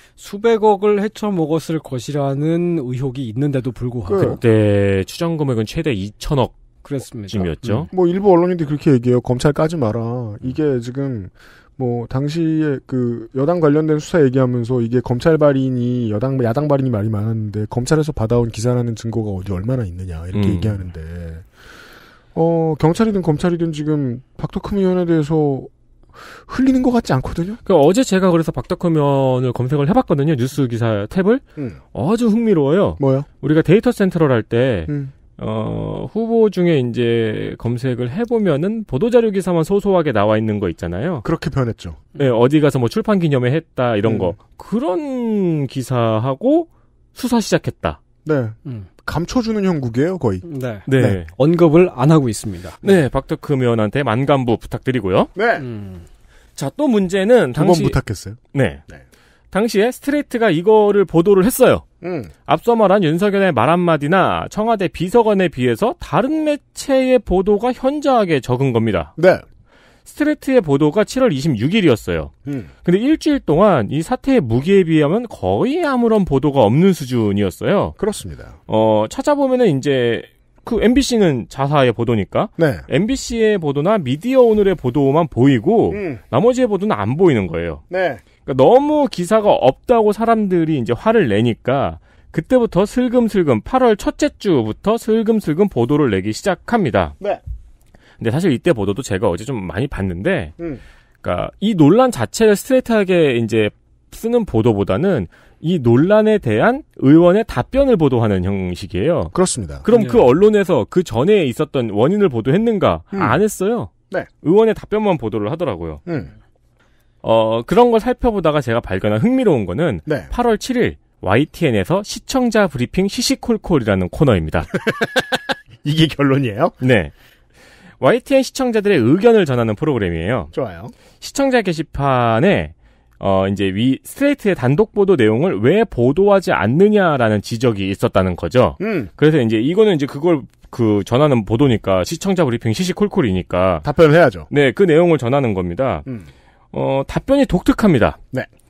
수백억을 헤쳐 먹었을 것이라는 의혹이 있는데도 불구하고 그- 그때 추정 금액은 최대 2천억쯤이었죠. 그랬습니다. 뭐 일부 언론인들이 그렇게 얘기해요. 검찰 까지 마라. 이게 지금 뭐 당시에 그 여당 관련된 수사 얘기하면서 이게 검찰 발인이 여당 야당 발인이 말이 많았는데 검찰에서 받아온 기사라는 증거가 어디 얼마나 있느냐 이렇게 음. 얘기하는데 어 경찰이든 검찰이든 지금 박덕흠 의원에 대해서 흘리는 것 같지 않거든요. 그 어제 제가 그래서 박덕화면을 검색을 해봤거든요. 뉴스 기사 탭을. 음. 아주 흥미로워요. 뭐요? 우리가 데이터 센트럴 할 때, 음. 어, 후보 중에 이제 검색을 해보면은 보도자료 기사만 소소하게 나와 있는 거 있잖아요. 그렇게 변했죠. 네, 어디 가서 뭐 출판 기념회 했다, 이런 음. 거. 그런 기사하고 수사 시작했다. 네. 음. 감춰주는 형국이에요, 거의. 네. 네. 네. 네, 언급을 안 하고 있습니다. 박덕흠 의원한테 만감부 부탁드리고요. 네. 음. 자, 또 문제는 두번 당시, 부탁했어요. 네. 네. 당시에 스트레이트가 이거를 보도를 했어요. 음. 앞서 말한 윤석열의 말 한마디나 청와대 비서관에 비해서 다른 매체의 보도가 현저하게 적은 겁니다. 네. 스트레이트의 보도가 7월 26일이었어요. 음. 근데 일주일 동안 이 사태의 무게에 비하면 거의 아무런 보도가 없는 수준이었어요. 그렇습니다. 어, 찾아보면은 이제 그 MBC는 자사의 보도니까 네. MBC의 보도나 미디어 오늘의 보도만 보이고 음. 나머지의 보도는 안 보이는 거예요. 네. 그러니까 너무 기사가 없다고 사람들이 이제 화를 내니까 그때부터 슬금슬금 8월 첫째 주부터 슬금슬금 보도를 내기 시작합니다. 네. 근데 사실 이때 보도도 제가 어제 좀 많이 봤는데, 음. 그러니까 이 논란 자체를 스트레이트하게 이제 쓰는 보도보다는 이 논란에 대한 의원의 답변을 보도하는 형식이에요. 그렇습니다. 그럼 네. 그 언론에서 그 전에 있었던 원인을 보도했는가? 음. 안 했어요. 네. 의원의 답변만 보도를 하더라고요. 음. 어, 그런 걸 살펴보다가 제가 발견한 흥미로운 거는 네. 8월 7일 YTN에서 시청자 브리핑 시시콜콜이라는 코너입니다. 이게 결론이에요? 네. YTN 시청자들의 의견을 전하는 프로그램이에요. 좋아요. 시청자 게시판에 어 이제 위 스트레이트의 단독 보도 내용을 왜 보도하지 않느냐라는 지적이 있었다는 거죠. 음. 그래서 이제 이거는 이제 그걸 그 전하는 보도니까 시청자 브리핑 시시콜콜이니까 답변을 해야죠. 네, 그 내용을 전하는 겁니다. 음. 어, 답변이 독특합니다. 네.